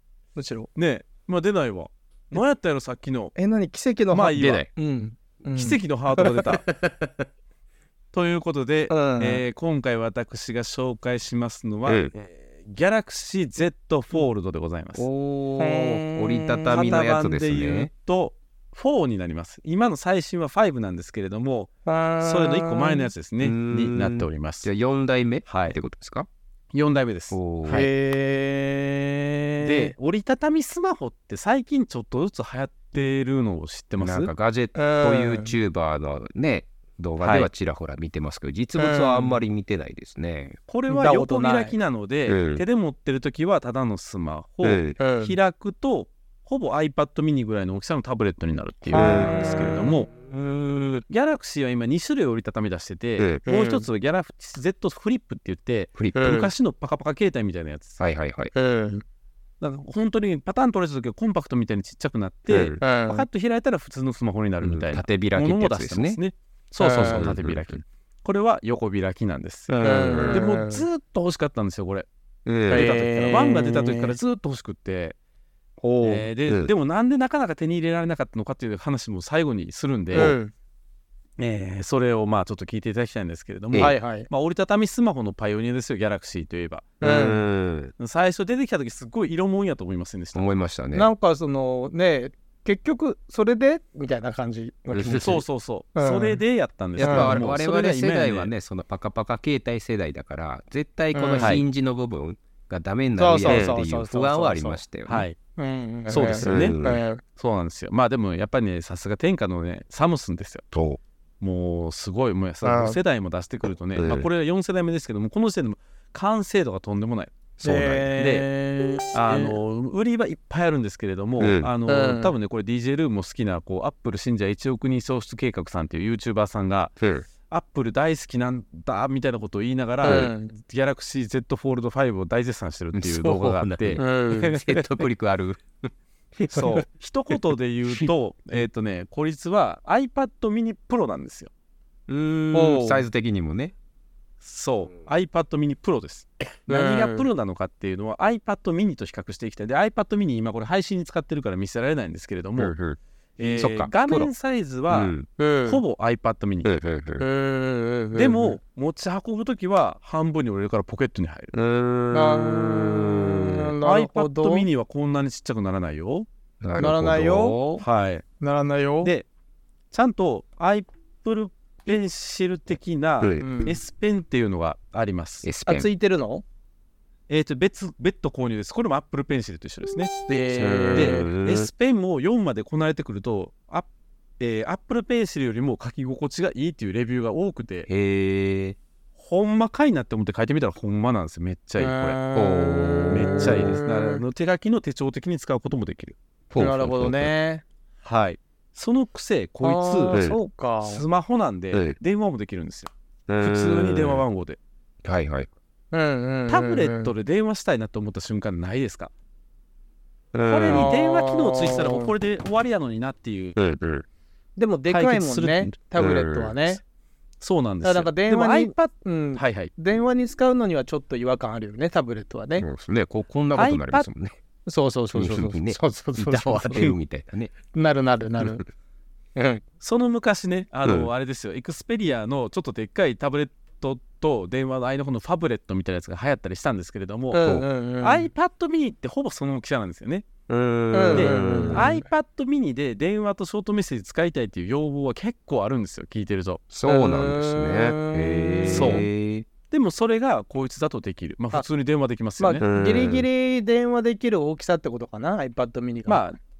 むしろねえ、まあ出ないわ。何やったやろ、さっきの。え何奇跡のまあハいーい出わない。トうんうん奇跡のハートが出た。 ということで、うんえー今回私が紹介しますのは、うんえー、Galaxy Z フォールドでございます。おへーー。折りたたみ型のやつ番ですで言ねう。と、4になります。今の最新は5なんですけれども、あーそれの1個前のやつですね、うーんになっておりまじすゃあ。4代目っはいて、ことですか4代目です。おーはいへーで、折りたたみスマホって最近ちょっとずつ流行ってるのを知ってますなんかガジェットうん YouTuber のね、動画ではちらほら見てますけど、実物はあんまり見てないですね。これ見はたこと横ない開きなので、うん手で持ってる時はただのスマホ、うんうん開くとほぼ iPad mini ぐらいの大きさのタブレットになるっていうものなんですけれども、Galaxy は今2種類折りたたみ出してて、うんもう一つは Galaxy Z フリップって言って、フリップ。うん昔のパカパカ携帯みたいなやつ、はいはいはい。うんなんか本当にパターン取れた時はコンパクトみたいにちっちゃくなって、うんうんパカッと開いたら普通のスマホになるみたいな縦開ものきってもや出つでしてすまねす。ね。そうそうそうう、ん縦開き。これは横開きなんです。うんうんでもうずーっと欲しかったんですよ、これ。うんはい出た時から、えーワンが出た時からずっと欲しくって、えーでうんでもなんでなかなか手に入れられなかったのかっていう話も最後にするんで、うんえーそれをまあちょっと聞いていただきたいんですけれども、ええはいはいまあ、折りたたみスマホのパイオニアですよギャラクシーといえばうん。最初出てきた時すっごい色もんやと思いませんでした、思いましたね。なんかそのね結局それでみたいな感じの気持ちそうそうそう、うんそれでやったんですやけっどぱ我もう我それ々が世今代やはね、そのパカパカ携帯世代だから、絶対こうのんヒンジの部分がダメになるやろってそいうそうそうそうそうう不安はありましたよね。はいうんんそうですよね、うんうんそうなんですよまあでもやっぱりねさすが天下のねサムスンですよと。もうすごいもうああさ世代も出してくるとね、うんまあ、これは4世代目ですけどもこの時点でも完成度がとんでもないそうなんやであの売りはいっぱいあるんですけれども、うんあのうん多分ねこれ DJ ルームも好きなこうアップル信者1億人創出計画さんっていう YouTuber さんがうんアップル大好きなんだみたいなことを言いながら、うんギャラクシー Z フォールド5を大絶賛してるっていうそう動画があってなん 説得力ある。そう一言で言うとえっとねこいつは iPad mini Pro なんですようんサイズ的にもね。そう iPad mini Pro ですうん何がプロなのかっていうのは iPad mini と比較していきたいで iPad mini 今これ配信に使ってるから見せられないんですけれども、うんうんえーそっか画 Pro 面サイズうはんうんほぼ iPad mini、うんうんでも持ち運ぶ時は半分に折れるからポケットに入るうんあーなる iPad ほど mini はこんなにちっちゃくならないよなならないよ。はいならないよ。でちゃんと Apple ペンシル的なううんん S ペンっていうのがあります、 S あペンつ。いてるのえー、と別別途購入ですこれも Apple ペンシルと一緒ですねででへー S ペンも4までこなれてくるとアッ,、えー、Apple ペンシルよりも書き心地がいいっていうレビューが多くてへえ。ほんまかいなって思って書いてみたらほんまなんですよめっちゃいいこれおーめっちゃいいです。だからあの手書きの手帳的に使うこともできる。なるほど。ね。はい。そのくせ、こあいーつ、そうか。スマホなんえでえ電話もできるんですよ。普普通に電話。番号で。はいはい。うんうんうんタブレットで。で電話したいなと思った瞬間ないですかここれうんに電話機能ついてたらもうこれで終わりやのになっていう。うんうん。でもでかい解も決すんるってね、タブレットはね。そうなんですだからよ。なんか電話にでも iPad、うんはいはい。電話に使うのにはちょっと違和感あるよね、タブレットはね。そうですね。ここんなことになりますもんね。そうそうそうそうそう。ねそうそうそう板そを当てるう。みたいなね。 なるなるなる。うん。その昔ね、あの、うあれですよ、エクスペリアのちょっとでっかいタブレットと電話の間の方のファブレットみたいなやつが流行ったりしたんですけれども、うんうんうん。 iPad mini ってほぼその大きさなんですよね。うんうんで、うん iPad mini で電話とショートメッセージ使いたいっていう要望は結構あるんですよ聞いてるとそうなんですね。へえ。そうでもそれがこいつだとできるまああ普通に電話できますまよねうあ、んギリギリ電話できる大きさってことかな、iPad mini が。まあ